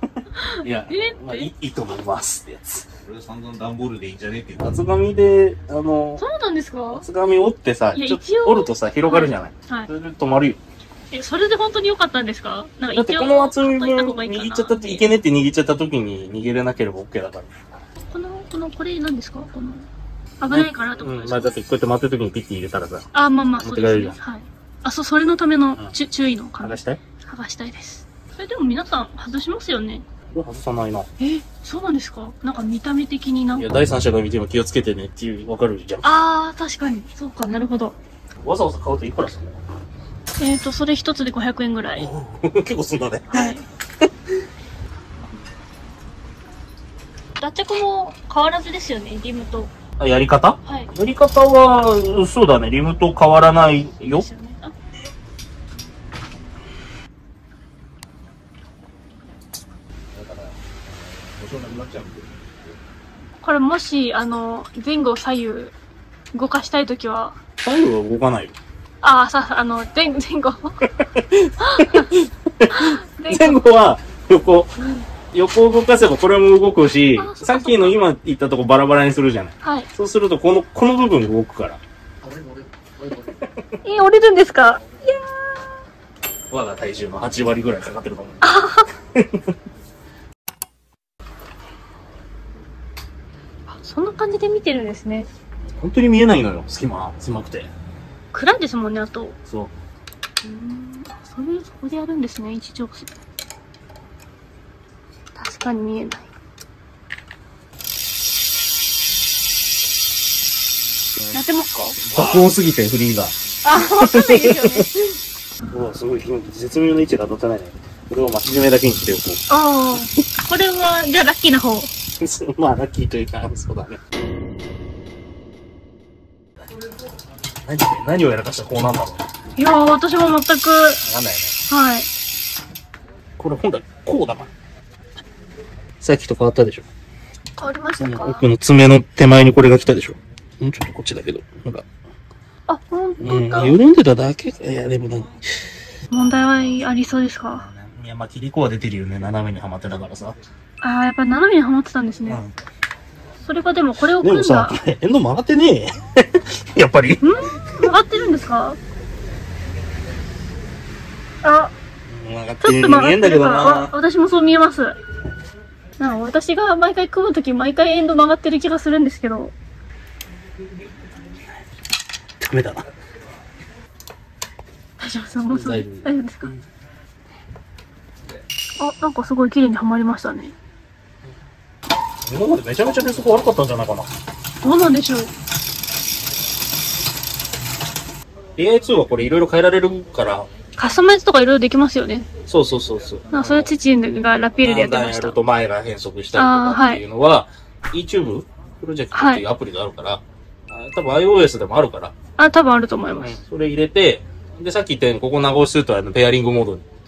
いや え、まあ、いいいと思いますってやつ。これ散々段ボールでいいんじゃねっていう。厚紙で、あの、そうなんですか？厚紙折ってさ、ちょっと折るとさ、広がるじゃない？はいそ。れで止まるよ。え、それで本当に良かったんですか？なんかだって一応この厚み買っといた分握っちゃったって、いけねって握っちゃった時に逃げれなければ OK だから。この、この、これ何ですか？この、危ないからってことうん。ですか、まあだってこうやって待ってる時にピッて入れたらさ、あ、まあまあ、そうですね。はい。あ、そう、それのためのうんちゅ注意の紙剥がしたい？剥がしたいです。それでも皆さん外しますよね？これ外さないな。え、そうなんですか？なんか見た目的になんいや、か。第三者が見ても気をつけてねっていう、わかるじゃん。あー、確かに。そうか、なるほど。わざわざ買うといくらすんえーと、それ一つで500円ぐらい。の 結構すんだね。はい。脱着も変わらずですよね、リムと。あ、やり方？はい。やり方は、そうだね、リムと変わらないよ。これもし、あの、前後左右動かしたいときは、左右は動かないよ。あー、さ、あの、前、前後。前後は横。横を動かせばこれも動くしさっきの今言ったとこバラバラにするじゃない。はい。そうするとこの、この部分動くから。え、折れるんですか？我が体重の8割ぐらいかかってると思う。あ そんな感じで見てるんですね。本当に見えないのよ、隙間狭くて。暗いですもんね、あと。うそう。ーん。あそれ、そこでやるんですね、位置調整。確かに見えない。やってますか爆音すぎてフリーが。あ、わかんないですよね。すごい、絶妙な位置が当たってないね。これを巻き締めだけにしておこああ。これは、じゃあラッキーな方。う。まあ、ラッキーというか、そうだね。何何をやらかしたらこうなんだろう。いやー、私も全く、わかんないよね。はい。これ本来こうだから。さっきと変わったでしょ。変わりましたか？奥の爪の手前にこれが来たでしょ。もうちょっとこっちだけど。なんか、あ、本うん、当だ。緩んでただけか。いや、でもなん問題はありそうですか？いや、まあ、切り子は出てるよね。斜めにはまってたからさ。ああ、やっぱ斜めにはまってたんですね。うんそれがでもこれを組んでもさだ。、エンド曲がってねえ。やっぱり。曲がってるんですか？あ、曲がっちょてっと曲がって見えんだけどるか。私もそう見えます。なんか私が毎回組むとき毎回エンド曲がってる気がするんですけど。ダメだな。大丈夫ですもうすぐ大丈夫ですか？あ、なんかすごい綺麗にはまりましたね。今までめちゃめちゃペソコ悪かったんじゃないかな。どうなんでしょう AI2 はこれいろいろ変えられるから、カスタマイズとかいろいろできますよね。そうそうそうそう。なんかそれ父がラピールでやってました。と前が変則したりとかっていうのは、YouTube プロジェクトっていうアプリがあるから、あ多分 iOS でもあるから、あ、多分あると思います。それ入れて、で、さっき言ったように、ここ長押しするとあのペアリングモードに。